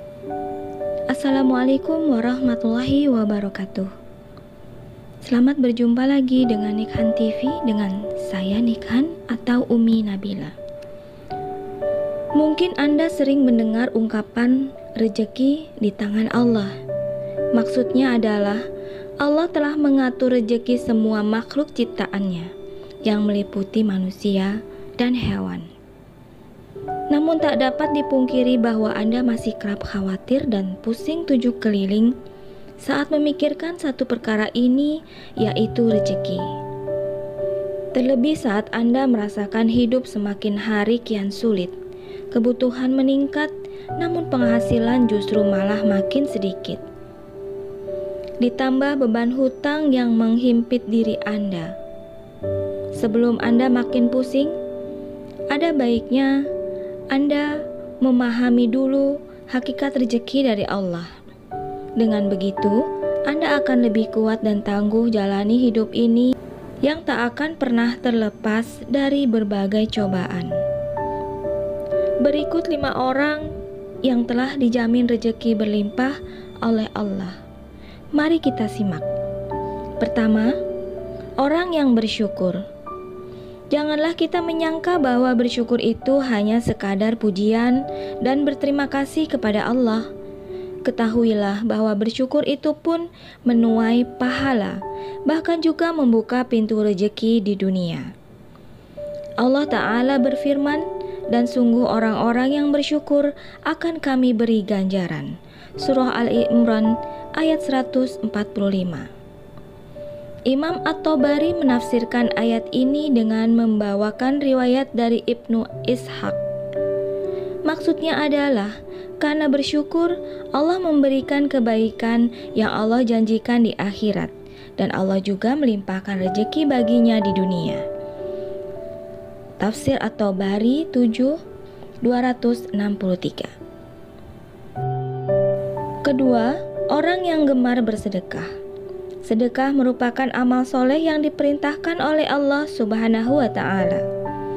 Assalamualaikum warahmatullahi wabarakatuh. Selamat berjumpa lagi dengan Nikhan TV dengan saya Nikhan atau Umi Nabila. Mungkin Anda sering mendengar ungkapan rejeki di tangan Allah. Maksudnya adalah Allah telah mengatur rejeki semua makhluk ciptaannya yang meliputi manusia dan hewan. Namun tak dapat dipungkiri bahwa Anda masih kerap khawatir dan pusing tujuh keliling saat memikirkan satu perkara ini, yaitu rejeki. Terlebih saat Anda merasakan hidup semakin hari kian sulit, kebutuhan meningkat, namun penghasilan justru malah makin sedikit ditambah beban hutang yang menghimpit diri Anda. Sebelum Anda makin pusing, ada baiknya Anda memahami dulu hakikat rezeki dari Allah. Dengan begitu, Anda akan lebih kuat dan tangguh jalani hidup ini yang tak akan pernah terlepas dari berbagai cobaan. Berikut lima orang yang telah dijamin rezeki berlimpah oleh Allah. Mari kita simak. Pertama, orang yang bersyukur. Janganlah kita menyangka bahwa bersyukur itu hanya sekadar pujian dan berterima kasih kepada Allah. Ketahuilah bahwa bersyukur itu pun menuai pahala, bahkan juga membuka pintu rejeki di dunia. Allah Ta'ala berfirman, dan sungguh orang-orang yang bersyukur akan kami beri ganjaran. Surah Al-Imran ayat 145. Imam At-Tabari menafsirkan ayat ini dengan membawakan riwayat dari Ibnu Ishaq. Maksudnya adalah karena bersyukur Allah memberikan kebaikan yang Allah janjikan di akhirat dan Allah juga melimpahkan rezeki baginya di dunia. Tafsir At-Tabari 7 263 Kedua, Orang yang gemar bersedekah. Sedekah merupakan amal soleh yang diperintahkan oleh Allah Subhanahu wa Ta'ala,